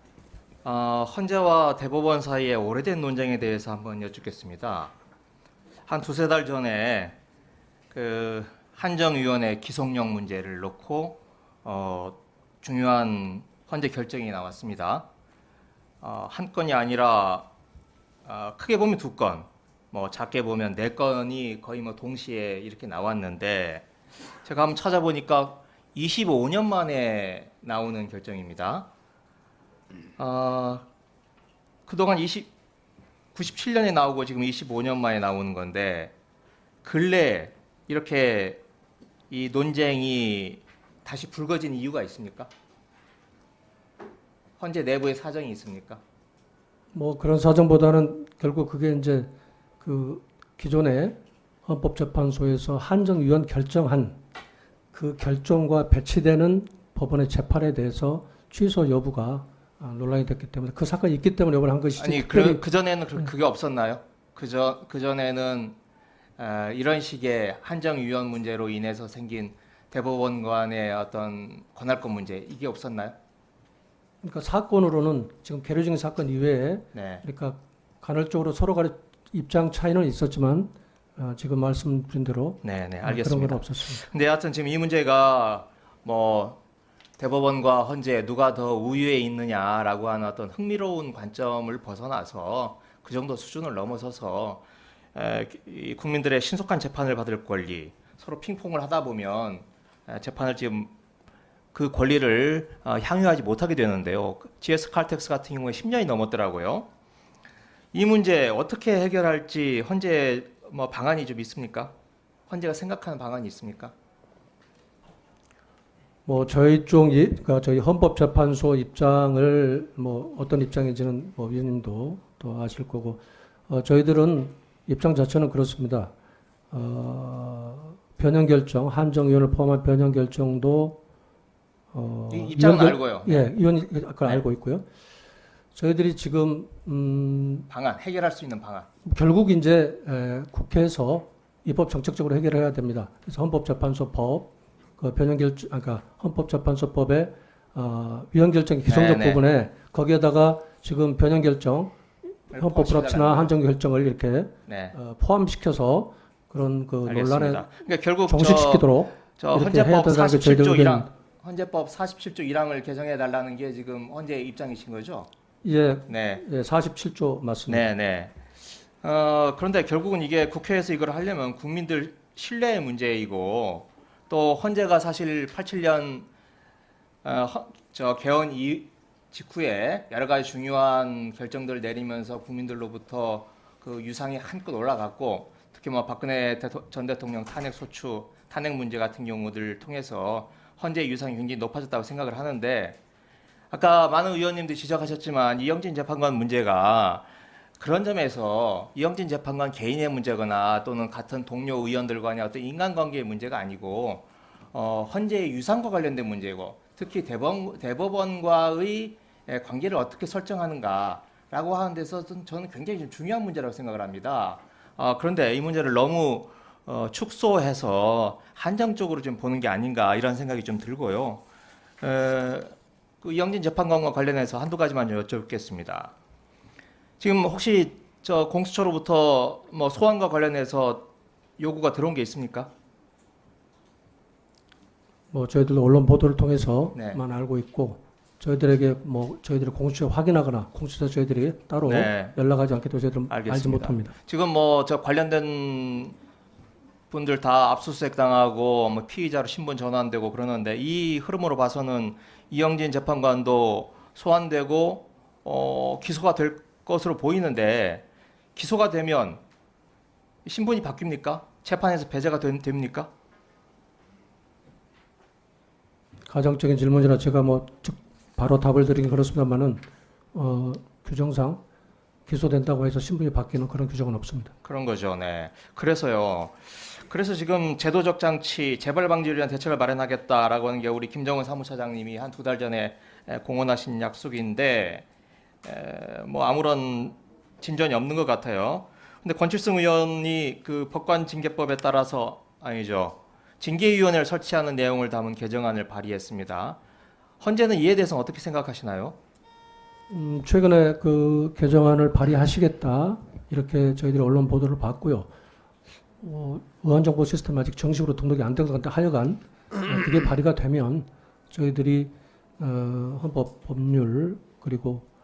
어, 헌재와 대법원 사이의 오래된 논쟁에 대해서 한번 여쭙겠습니다. 한 두세 달 전에 그 한정위원회 기속령 문제를 놓고 어, 중요한 헌재 결정이 나왔습니다. 어, 한 건이 아니라 어, 크게 보면 두 건, 뭐 작게 보면 네 건이 거의 뭐 동시에 이렇게 나왔는데 제가 한번 찾아보니까 25년 만에 나오는 결정입니다. 어, 그동안 20, 97년에 나오고 지금 25년 만에 나오는 건데 근래 이렇게 이 논쟁이 다시 불거진 이유가 있습니까? 헌재 내부의 사정이 있습니까? 뭐 그런 사정보다는 결국 그게 이제 그 기존에 헌법재판소에서 한정위원 결정한 그 결정과 배치되는 법원의 재판에 대해서 취소 여부가 아, 논란이 됐기 때문에 그 사건이 있기 때문에 이번에 한 것이지 아니 그, 그 전에는 그, 그게 없었나요? 그저 그 전에는 아, 이런 식의 한정위원 문제로 인해서 생긴 대법원 간의 어떤 관할권 문제 이게 없었나요? 그러니까 사건으로는 지금 계류 중인 사건 이외에 네. 그러니까 간헐적으로 서로 간의 입장 차이는 있었지만 어, 지금 말씀드린 대로 네, 네, 어, 그런 알겠습니다. 건 없었습니다. 근데 하여튼 지금 이 문제가 뭐 대법원과 헌재 누가 더 우위에 있느냐라고 하는 어떤 흥미로운 관점을 벗어나서 그 정도 수준을 넘어서서 에, 이 국민들의 신속한 재판을 받을 권리 서로 핑퐁을 하다 보면 에, 재판을 지금 그 권리를 어, 향유하지 못하게 되는데요. GS 칼텍스 같은 경우에 10년이 넘었더라고요. 이 문제 어떻게 해결할지 헌재 뭐 방안이 좀 있습니까? 헌재가 생각하는 방안이 있습니까? 뭐 저희 쪽, 이- 그러니까 저희 헌법재판소 입장을 뭐 어떤 입장인지는 뭐 위원님도 또 아실 거고, 어, 저희들은 입장 자체는 그렇습니다. 어, 변형 결정, 한정위원을 포함한 변형 결정도 어, 입장은 위원 결- 알고요. 예, 위원이 그걸 네. 알고 있고요. 저희들이 지금 음, 방안 해결할 수 있는 방안. 결국 이제 에, 국회에서 입법 정책적으로 해결해야 됩니다. 그래서 헌법재판소법, 그 변형 결정, 아, 그러니까 헌법재판소법의 어, 위헌 결정 기성적 네, 네. 부분에 거기에다가 지금 변형 결정, 헌법 불합치나 한정 결정을 이렇게 네, 어, 포함시켜서 그런 그 논란에 알겠습니다. 그러니까 결국 종식시키도록 저, 저 헌재법 된다는 게 47조 저희들은 1항, 헌재법 47조 1항을 개정해 달라는 게 지금 헌재의 입장이신 거죠? 예, 네, 예 47조 맞습니다. 네, 네. 어, 그런데 결국은 이게 국회에서 이걸 하려면 국민들 신뢰의 문제이고 또 헌재가 사실 87년 어, 헌- 저 개헌 이 직후에 여러 가지 중요한 결정들을 내리면서 국민들로부터 그 유상이 한껏 올라갔고 특히 뭐 박근혜 대토- 전 대통령 탄핵 소추, 탄핵 문제 같은 경우들을 통해서 헌재 유상이 굉장히 높아졌다고 생각을 하는데 아까 많은 의원님들이 지적하셨지만 이영진 재판관 문제가 그런 점에서 이영진 재판관 개인의 문제거나 또는 같은 동료 의원들 간의 어떤 인간관계의 문제가 아니고 어, 헌재의 유상과 관련된 문제고 특히 대법, 대법원과의 예, 관계를 어떻게 설정하는가라고 하는 데서 저는 굉장히 좀 중요한 문제라고 생각을 합니다. 어, 그런데 이 문제를 너무 어, 축소해서 한정적으로 좀 보는 게 아닌가 이런 생각이 좀 들고요. 에, 그 이영진 재판관과 관련해서 한두 가지만 좀 여쭤보겠습니다. 지금 혹시 저 공수처로부터 뭐 소환과 관련해서 요구가 들어온 게 있습니까? 뭐 저희들도 언론 보도를 통해서만 네. 알고 있고 저희들에게 뭐 저희들이 공수처 확인하거나 공수처 저희들이 따로 네. 연락하지 않기 때문에 저희들은 알지 알겠습니다. 못합니다. 지금 뭐 저 관련된 분들 다 압수수색 당하고 뭐 피의자로 신분 전환되고 그러는데 이 흐름으로 봐서는 이영진 재판관도 소환되고 어, 기소가 될 것으로 보이는데 기소가 되면 신분이 바뀝니까? 재판에서 배제가 된- 됩니까? 가정적인 질문이라 제가 뭐즉 바로 답을 드리긴 그렇습니다만은 어, 규정상 기소된다고 해서 신분이 바뀌는 그런 규정은 없습니다. 그런 거죠. 네. 그래서요. 그래서 지금 제도적 장치, 재발 방지를 위한 대책을 마련하겠다라고 하는 게 우리 김정은 사무처장님이 한 두 달 전에 에, 공언하신 약속인데 에, 뭐 아무런 진전이 없는 것 같아요. 근데 권칠승 의원이 그 법관 징계법에 따라서 아니죠. 징계위원회를 설치하는 내용을 담은 개정안을 발의했습니다. 헌재는 이에 대해서 어떻게 생각하시나요? 음, 최근에 그 개정안을 발의하시겠다 이렇게 저희들이 언론 보도를 봤고요. 어, 의안정보 시스템 아직 정식으로 등록이 안된것 같은데 하여간 어, 그게 발의가 되면 저희들이 어, 헌법 법률 그리고